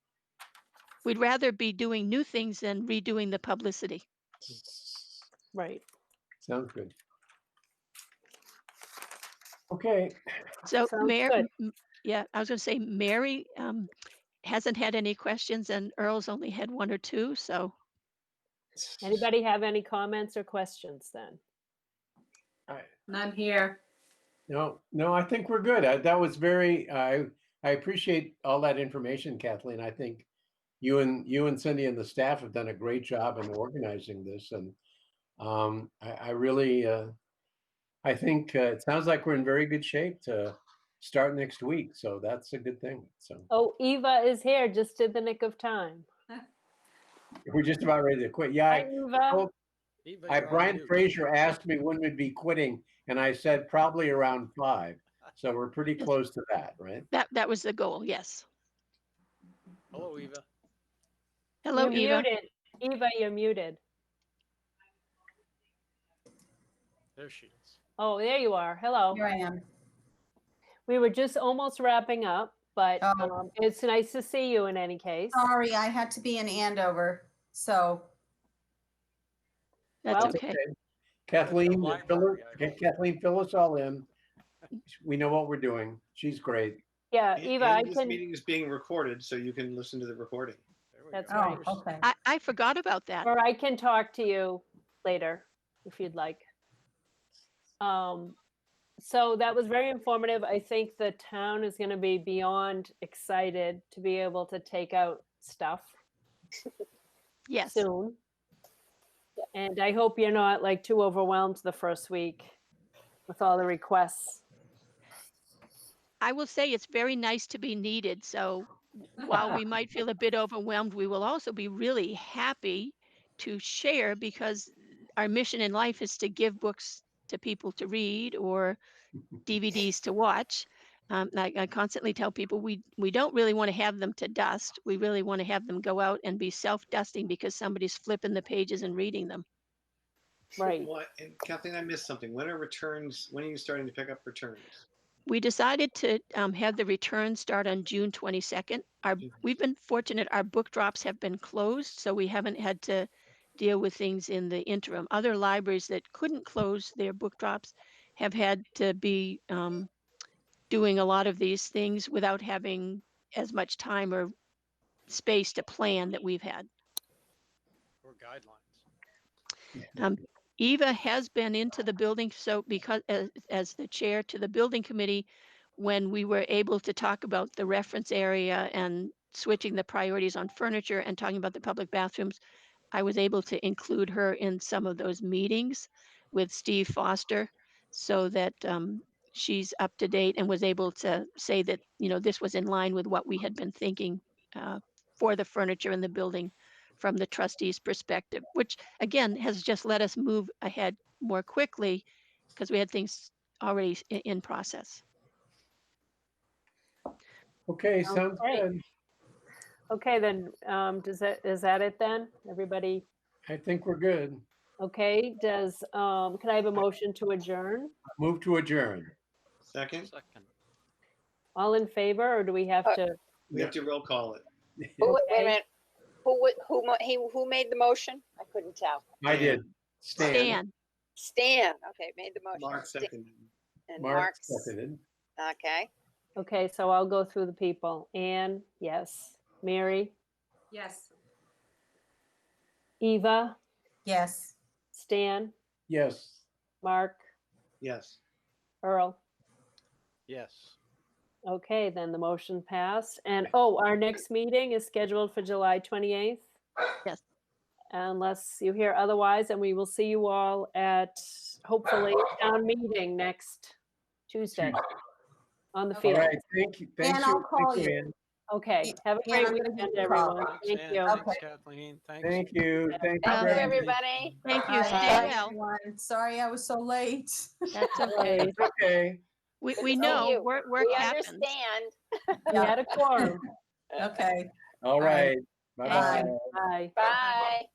We'd rather be doing new things than redoing the publicity. Right. Sounds good. Okay, So Sounds Mary, good. m- yeah, I was gonna say Mary um, hasn't had any questions and Earl's only had one or two, so Anybody have any comments or questions then? None here. no, no, I think we're good. I, that was very, I, I appreciate all that information, Kathleen. I think you and, you and Cindy and the staff have done a great job in organizing this and um, I, I really, uh, I think uh, it sounds like we're in very good shape to start next week. So that's a good thing. So Oh, Eva is here just in the nick of time. we're just about ready to quit. Yeah, Hi, I- Eva. told- I, Brian Fraser asked me when we'd be quitting and I said probably around five. So we're pretty close to that, right? that, that was the goal, yes. Hello, Eva. Hello, You're Eva. muted. Eva, you're muted. There she is. Oh, there you are. Hello. Here I am. We were just almost wrapping up, but Oh. um, it's nice to see you in any case. Oh. Sorry, I had to be in Andover, so That's Well- okay. Kathleen, library, fill her- I Ka- believe. Kathleen, fill us all in. We know what we're doing. She's great. Yeah, And- Eva, and I this can, Meeting is being recorded, so you can listen to the recording. There we That's go. right. oh, okay. I, I forgot about that. or I can talk to you later if you'd like. Um, so that was very informative. I think the town is going to be beyond excited to be able to take out stuff Yes, soon. And I hope you're not like too overwhelmed the first week with all the requests. I will say it's very nice to be needed, so while we might feel a bit overwhelmed, we will also be really happy to share because our mission in life is to give books to people to read or DVDs to watch. Um, I, I constantly tell people we we don't really want to have them to dust. We really want to have them go out and be self-dusting because somebody's flipping the pages and reading them. Right. Well, and Kathleen, I missed something. When are returns, when are you starting to pick up returns? we decided to um, have the return start on June 22nd. Our, Mhm. we've been fortunate, our book drops have been closed, so we haven't had to deal with things in the interim. Other libraries that couldn't close their book drops have had to be um, doing a lot of these things without having as much time or space to plan that we've had. Or guidelines. Eva has been into the building, so because, as, as the chair to the building committee, when we were able to talk about the reference area and switching the priorities on furniture and talking about the public bathrooms, I was able to include her in some of those meetings with Steve Foster so that um, she's up to date and was able to say that, you know, this was in line with what we had been thinking uh, for the furniture in the building from the trustees' perspective, which again has just let us move ahead more quickly because we had things already s- i- in process. Okay, Sounds sounds great. good. Okay, then, um, does that, is that it then? Everybody I think we're good. okay? Does, um, can I have a motion to adjourn? Move to adjourn. Second, Second. All in favor, or do we have Uh, to? we have to roll call it. Who, wait Okay. a minute. Who, wa- who, mo- he, who made the motion? I couldn't tell. I did. Stan. Stan, Stan, okay, made the motion. Mark Sta- seconded. And Mark Mark's, seconded. okay. Okay, so I'll go through the people. Anne, yes. Mary, yes. Eva, Yes. Stan, Yes. Mark, Yes. Earl. Yes. Okay, then the motion passed. And, oh, our next meeting is scheduled for July 28th. Yes. Unless you hear otherwise, and we will see you all at hopefully town meeting next Tuesday on the Okay. All field. right, thank you. Thank Ann, you. I'll call Thank you. Ann. Okay, have a Yeah, great I'm gonna give weekend, you a call. everyone. Thanks, Thank Ann. you. Thanks, Okay. Kathleen. Thanks. Thanhank you. Thank you. Um, Thank you, Alright. everybody. everybody. thank you. Stay Bye, well. everyone. Sorry I was so late. That's okay. Bye. It's Okay. We, we Thank know you. work, work We happens. understand. We had a quorum. Okay. All right. right. Bye-bye. Bye. Bye.